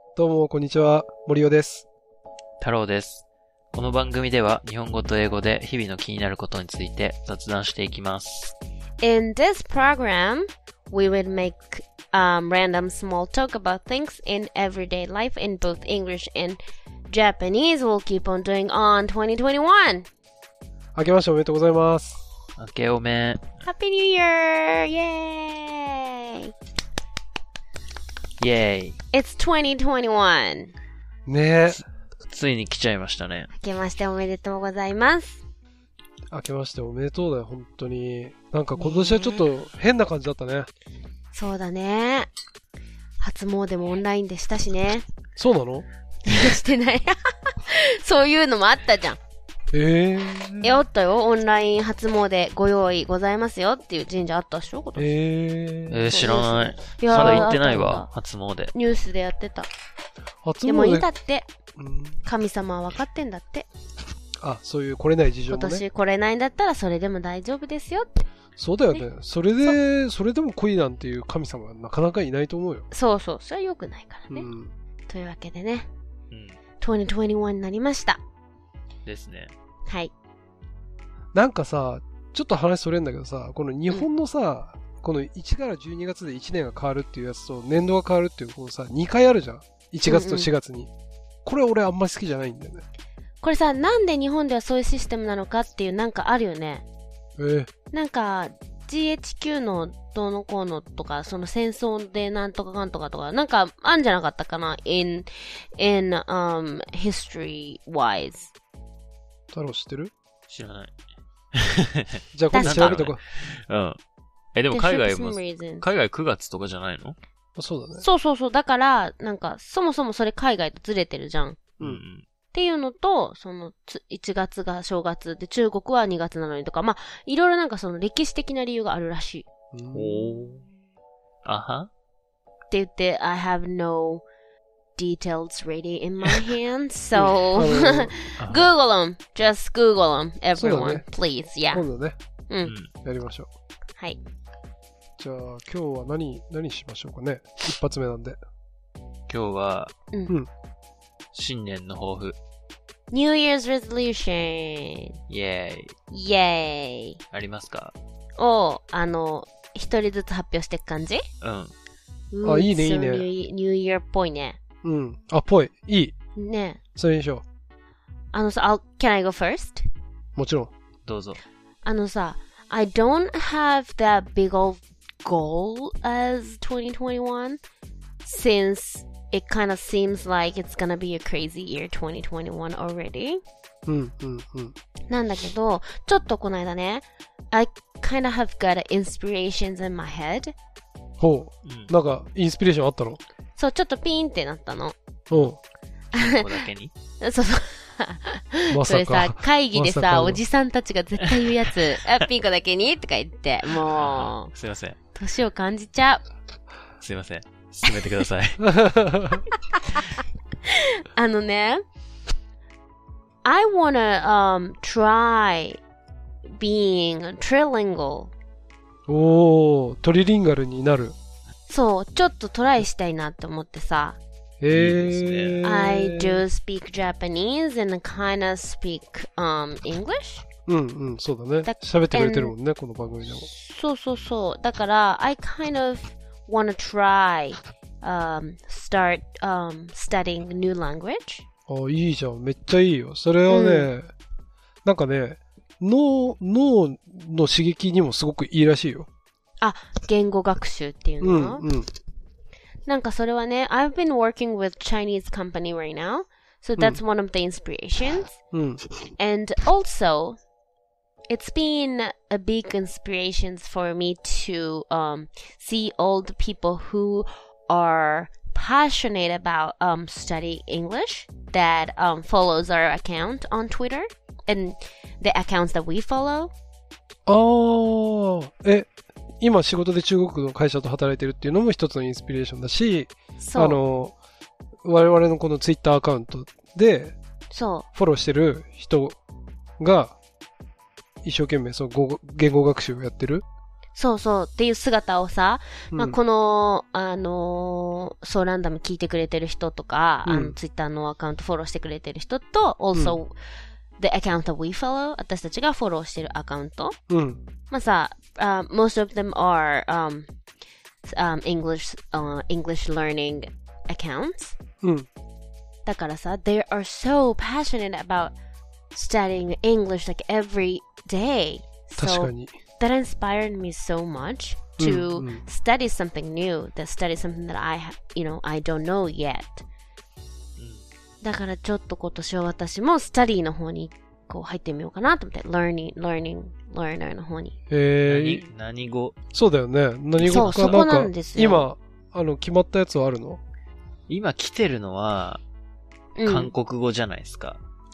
どうも、こんにちは。森尾です。太郎です。この番組では日本語と英語で日々の気になることについて雑談していきます。 in this program, we will make um, random small talk about things in everyday life in both English and Japanese. We'll keep on doing on 2021. 明けましておめでとうございます。明けおめ。 Happy New Year! Yay! イェーイ。 It's 2021. ねえ。ついに来ちゃいましたね。明けましておめでとうございます。明けましておめでとうだよ、本当に。なんか今年はちょっと変な感じだったね。そうだね。初詣もオンラインでしたしね。そうなのしてない。 そういうのもあったじゃん。えええ、あったよ。オンライン初詣ご用意ございますよっていう神社あったっしょ今年えええー、知らない。いやーまだ行ってないあっわ。た初詣。ニュースでやってた。初でもいいん詣だって。うん神様は分かってんだって。あ、そういう来れない事情今もね。年来れないんだったらそれでも大丈夫ですよって。そうだよね。それで、それでも恋なんていう神様はなかなかいないと思うよ。そうそう。それは良くないからうね。ん。というわけでね。うん。 2021になりました。ですね。はい。なんかさ、ちょっと話それんだけどさ、この日本のさ、この1から12月で1年が変わるっていうやつと、年度が変わるっていう、こうさ、2回あるじゃん。1月と4月に。これ俺あんまり好きじゃないんだよね。これさ、なんで日本ではそういうシステムなのかっていうなんかあるよね。えなんか、GHQ のどうのこうのとか、その戦争でなんとかかんとかとか、なんかあんじゃなかったかな ?in, in, um, history wise. 太郎知ってる知ら ない。じゃあ今度確調かべにとこう。うん。え、でも There 海 should be 外 some も、 reason. 海外9月とかじゃないのあそうだね。そうそうそう。だから、なんか、そもそもそれ海外とずれてるじゃん。っうんん。ていうのと、その、つ1月が正月で、中国は2月なのにとか、まあ、いろいろなんかその歴史的な理由があるらしい。うんおー。あはって言って、I have no details ready in my hand, あ so... のあは Google them. Just Google them, そうだ everyone, ね please. Yeah. 今度ね、う。うんん。やりましょう。はい。じゃあ今日は何、何しましょうかね。一発目なんで。今日は、うんうん新年の抱負。 New Year's resolution. イェーイ。イェーイ。ありますかを、あの、一人ずつ発表していく感じうん。うんいいね It's いいね so New, New Year っぽいね。うん。あ、ぽい。いい。ねそれにしよあのさ、I'll, can I go first? う。もちろん。どうぞ。あのさ、I don't have that big old goal as 2021 since it kind of seems like it's gonna be a crazy year 2021 already. うん、うん、うん。なんだけど、ちょっとこの間ね、I kind of have got inspirations in my head. ほうんう。。なんか、インスピレーションあったのそう、ちょっとピーンってなったの。 うん。ここだけに。そうそう。まそされさか。、会議でまさ、さかのおじさんたちが絶対言うや つ、あ、ピンコだけにとか言って、もう、すいません。年を感じちゃう。すいません。進めてくだ さい。あのね、I wanna, um, try being trilingual. おー、トリリンガルになる。そう、ちょっとトライしたいなって思ってさ、へえ。 I do speak Japanese and kind of speak um, English. うんうん、そうだねだ。喋ってくれてるもんね、この番組でも。そうそうそう。だから、I kind of wanna try um, start um, studying new language. あ、いいじゃん。めっちゃいいよ。それはね、うなんかね、脳、脳の刺激にもすごくいいらしいよ。あ、言語学習っていううの、んうん。なんかそれはね、I've been working with Chinese company right now. So Mm. that's one of the inspirations. うん。 And also, it's been a big inspiration for me to um, see all the people who are passionate about um, study English that um, follows our account on Twitter and the accounts that we follow. あー、え、今仕事で中国の会社と働いてるっていうのも一つのインスピレーションだし、あ So, の、我々のこのツイッターアカウントで so フォローしてる人が、一生懸命その語言語学習をやってるそうそうっていう姿をさ、うんまあ、この、あのーそうランダム聞いてくれてる人とか、うんあのツイッターのアカウントフォローしてくれてる人と、also、the account that we follow 私たちがフォローしてるアカウントうん。まあさ、uh, most of them are um, um, English,、uh, English learning accounts うん。だからさ they are so passionate about studying English like every day 確か so に。 that inspired me so much うんう to ん study something new that study something that I ha- you know I don't know yet だからちょっと今年は私も study の方にこう入ってみようかなと思って learning learning learner の方にえー、何何語そうだよね。何そ語うかそこななんんかですよ今、あの、決まったやつはあるの今来てるのは、うん韓国語じゃないですか。